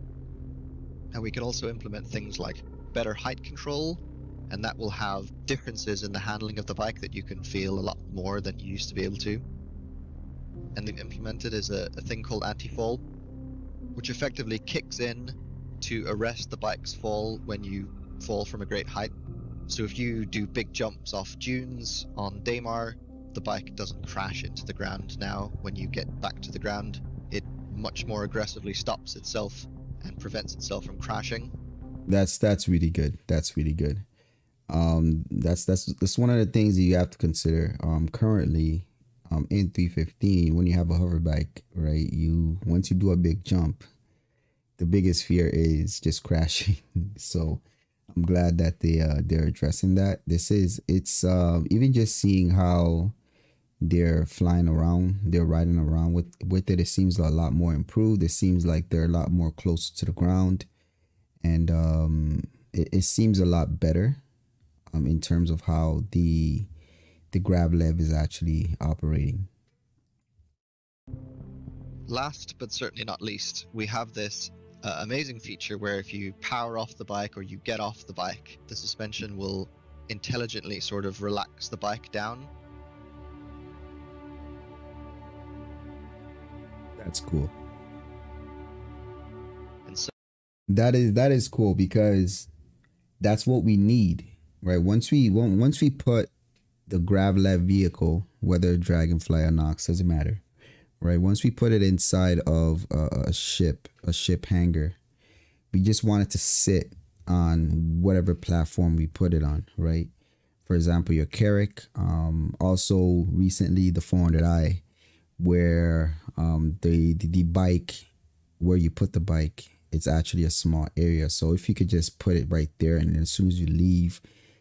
and we can also implement things like better height control, and that will have differences in the handling of the bike that you can feel a lot more than you used to be able to. And the implemented is a, a thing called anti-fall, which effectively kicks in to arrest the bike's fall when you fall from a great height. So if you do big jumps off dunes on Daymar, the bike doesn't crash into the ground now when you get back to the ground. It much more aggressively stops itself and prevents itself from crashing. That's that's really good. That's really good. Um, that's that's that's one of the things that you have to consider. Um, currently, um, in 315, when you have a hover bike, right? You once you do a big jump, the biggest fear is just crashing. so I'm glad that they uh, they're addressing that. This is it's uh, even just seeing how they're flying around, they're riding around with with it. It seems a lot more improved. It seems like they're a lot more closer to the ground, and um, it, it seems a lot better um, in terms of how the the GravLev is actually operating. Last but certainly not least, we have this uh, amazing feature where if you power off the bike or you get off the bike, the suspension will intelligently sort of relax the bike down. That's cool. And so that is that is cool because that's what we need, right? Once we once we put the GravLev vehicle, whether Dragonfly or Nox, doesn't matter right? Once we put it inside of a, a ship, a ship hangar, we just want it to sit on whatever platform we put it on, right? For example, your Carrack. Um, also, recently the 400i, where um, the, the the bike, where you put the bike, it's actually a small area. So if you could just put it right there, and as soon as you leave